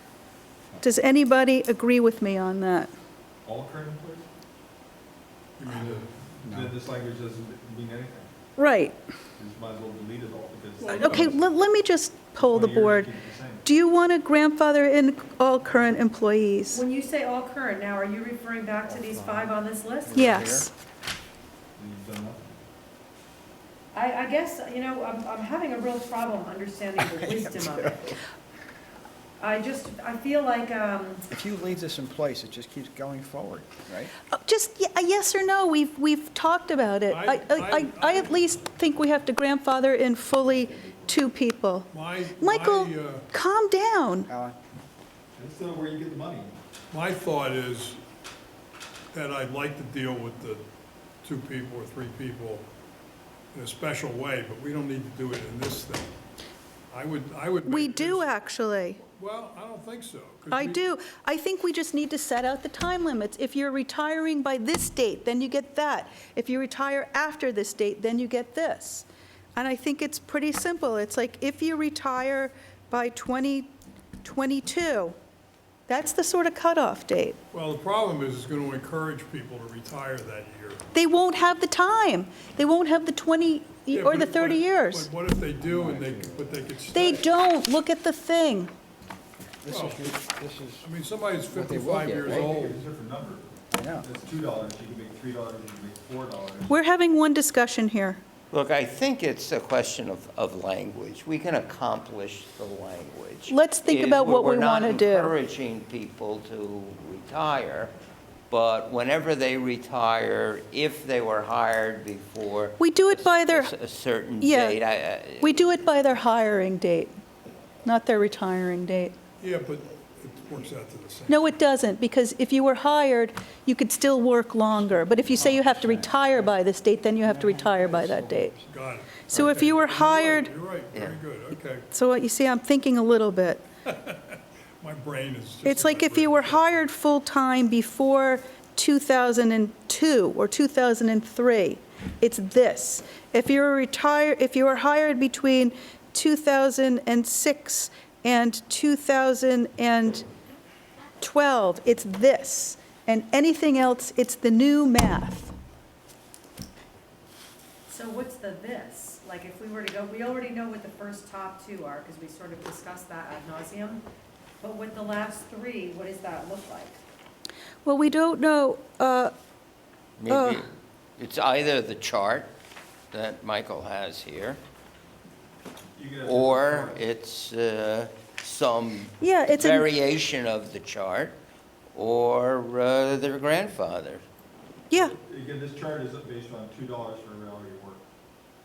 Does anybody agree with me on that? All current employees? You mean, the- the- this language doesn't mean anything, Right. you just might as well delete it all, because. Okay, let, let me just poll the Well, you're board. gonna keep it the same. Do you want to grandfather in all current employees? When you say all current now, are you referring back to these five on this list? Yes. You've done nothing. I, I guess, you know, I'm, I'm having a real problem understanding the wisdom of it. I just, I feel like, um, If you leave this in place, it just keeps going forward, right? Oh, Just y- a yes or no, we've, we've talked about it. I, I, I I at least think we have to grandfather in fully two people. My, my, Michael, uh, calm down. Alan? That's not where you get the money. my thought is that I'd like to deal with the two people or three people in a special way, but we don't need to do it in this thing. I would, I would. We make do, this- actually. Well, I don't think so. 'cause I we- do. I think we just need to set out the time limits. If you're retiring by this date, then you get that. If you retire after this date, then you get this. And I think it's pretty simple. It's like, if you retire by 2022, that's the sort of cutoff date. Well, the problem is it's going to encourage people to retire that year. They won't have the time. They won't have the 20 Yeah, or but- the 30 but- years. But what if they do and they, but they could They stay? don't. Look at the thing. This Well- is, this is, I mean, somebody's What they will 55 get, years right? old. It's a different number. I know. That's two dollars, you can make three dollars, you can make four dollars. We're having one discussion here. Look, I think it's a question of, of language. We can accomplish the language. Let's think It- about what we wanna do. We're not encouraging people to retire, but whenever they retire, if they were hired before We do it by their, a s- a certain Yeah. date, I- uh, I- we do it by their hiring date, not their retiring date. Yeah, but it works out to the same. No, it doesn't, because if you were hired, you could still work longer. But if you say you have to retire by this date, then you have to retire by that date. Got it. So if Okay, you were you're right, hired- You're right, very good, okay. So what you see, I'm thinking a little bit. My brain is just. It's like if you not were hired full-time before 2002 or 2003, it's this. If you were retired, if you were hired between 2006 and 2012, it's this. And anything else, it's the new math. so what's the this? Like, if we were to go, we already know what the first top two are, because we sort of discussed that ad nauseum. But with the last three, what does that look like? Well, we don't know, uh, maybe, it's either the chart that Michael has here, You get a- or it's uh, some yeah, it's, a- variation of the chart, or uh, their grandfather. yeah, Again, this chart is based on two dollars for every hour you work.